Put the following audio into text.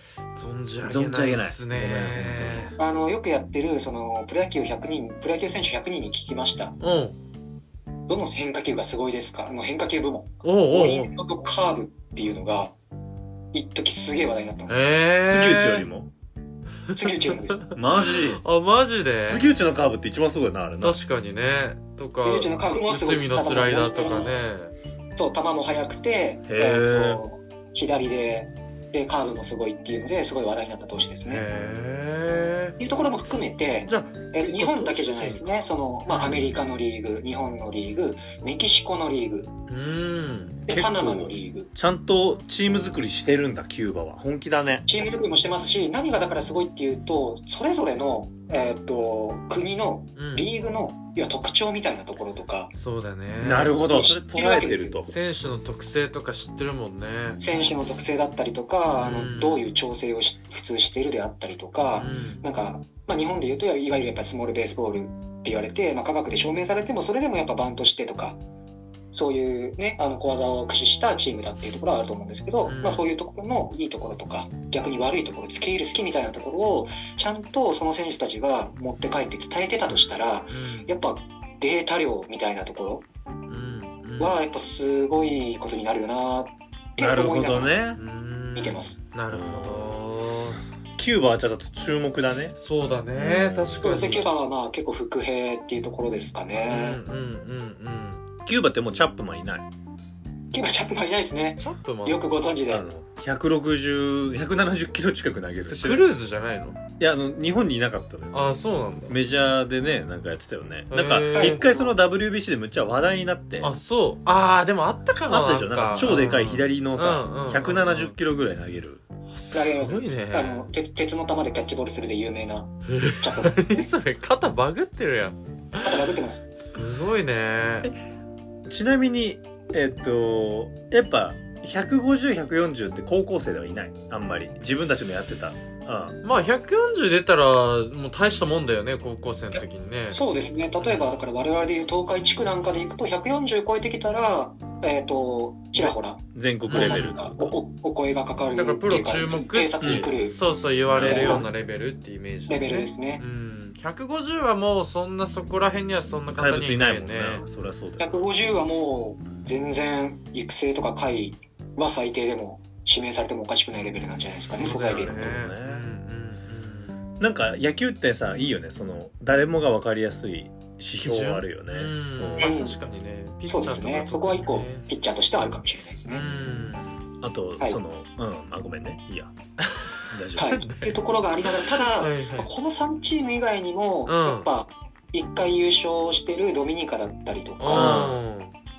存じ上げないですねあの、よくやってる、その、プロ野球100人、プロ野球選手100人に聞きました。うんどの変化球がすごいですかあの変化球部門。おうおモうイおうネロとカーブっていうのが、一時すげえ話題になったんですよ。えー杉内よりも次打ちのです。マジあマジで杉内のカーブって一番すごいなあれな確かにねとか杉内のカーブもすごい内海のスライダーとかねと、球も速くて、ーえっと、左で、で、カーブもすごいっていうので、すごい話題になった投手ですね。へいうところも含めて、じゃあえー日本だけじゃないですね、その、まあ、アメリカのリーグ、日本のリーグ、メキシコのリーグ、ーうんで結構パナマのリーグ、ちゃんとチーム作りしてるんだキューバは本気だねチーム作りもしてますし、何がだからすごいっていうと、それぞれの、えっと国のうんリーグの、いや特徴みたいなところとか、そうだねなるほほどそれ捉えてると選手の特性とか知ってるもんね選手の特性だったりとか、あうんのどういう調整をし普通しているであったりとか、うんなんか、まあ、日本でいうと、いわゆるやっぱスモールベースボールって言われて、まあ、科学で証明されても、それでもやっぱバントしてとか、そういうね、あの小技を駆使したチームだっていうところはあると思うんですけど、うんまあ、そういうところのいいところとか、逆に悪いところ、付け入る隙みたいなところを、ちゃんとその選手たちが持って帰って伝えてたとしたら、うんやっぱデータ量みたいなとこうんうんろは、やっぱすごいことになるよなってなる思ほいながどらねうん見てます。なるほキューバはちょっと注目だねどそうだねうん確そうかですね、に9番はまあ結構、伏兵っていうところですかうんうんね。うんキューバってもうチャップマンいない9番、チャップマンいないですねう。んチャップマンよくご存知であ。の160170キロ近く投げるクルーズじゃないのいやあの日本にいなかったのよああそうなんだメジャーでねなんかやってたよねへーなんか一回その WBC でむっちゃ話題になってあそうああでもあったかもあったでしょなんか超でかい左のうんうんうんさ170キロぐらい投げるすごいねあの鉄鉄の球でキャッチボールするで有名なへー。チャップマンですねそれ肩バグってるやん肩殴ってます。すごいねちなみにえっとやっぱ150140って高校生ではいないあんまり自分たちのやってたうんまあ140出たらもう大したもんだよね高校生の時にねそうですね。例えばだから我々でいう東海地区なんかで行くと140超えてきたら、えっ、とちらほら全国プレレベベルルおおお声がかかるだからプロ注目っていうか偵察に来るそうそう言われるようなレベルってイメージだレねベルですねう。ん150はもうそんなそこら辺にはそんな怪方物にいいなないいよもんねねそりゃそうだよ150はもう全然育成とか会は最低でも指名されてもおかしくないレベルなんじゃないですかね。素材で言うねと。うんなんか野球ってさいいよねその誰もが分かりやすい指標はあるよねうんうんそうまあ確かにねピッチャーそとうでかすね。そこは一個ピッチャーとしてはあるかもしれないですうね。んあと、はいそのうんあごめんねいいや大丈夫、はい。っていうところがありながら、ただ、 はいはまあいこの3チーム以外にも、うんやっぱ1回優勝してるドミニカだったりとか、う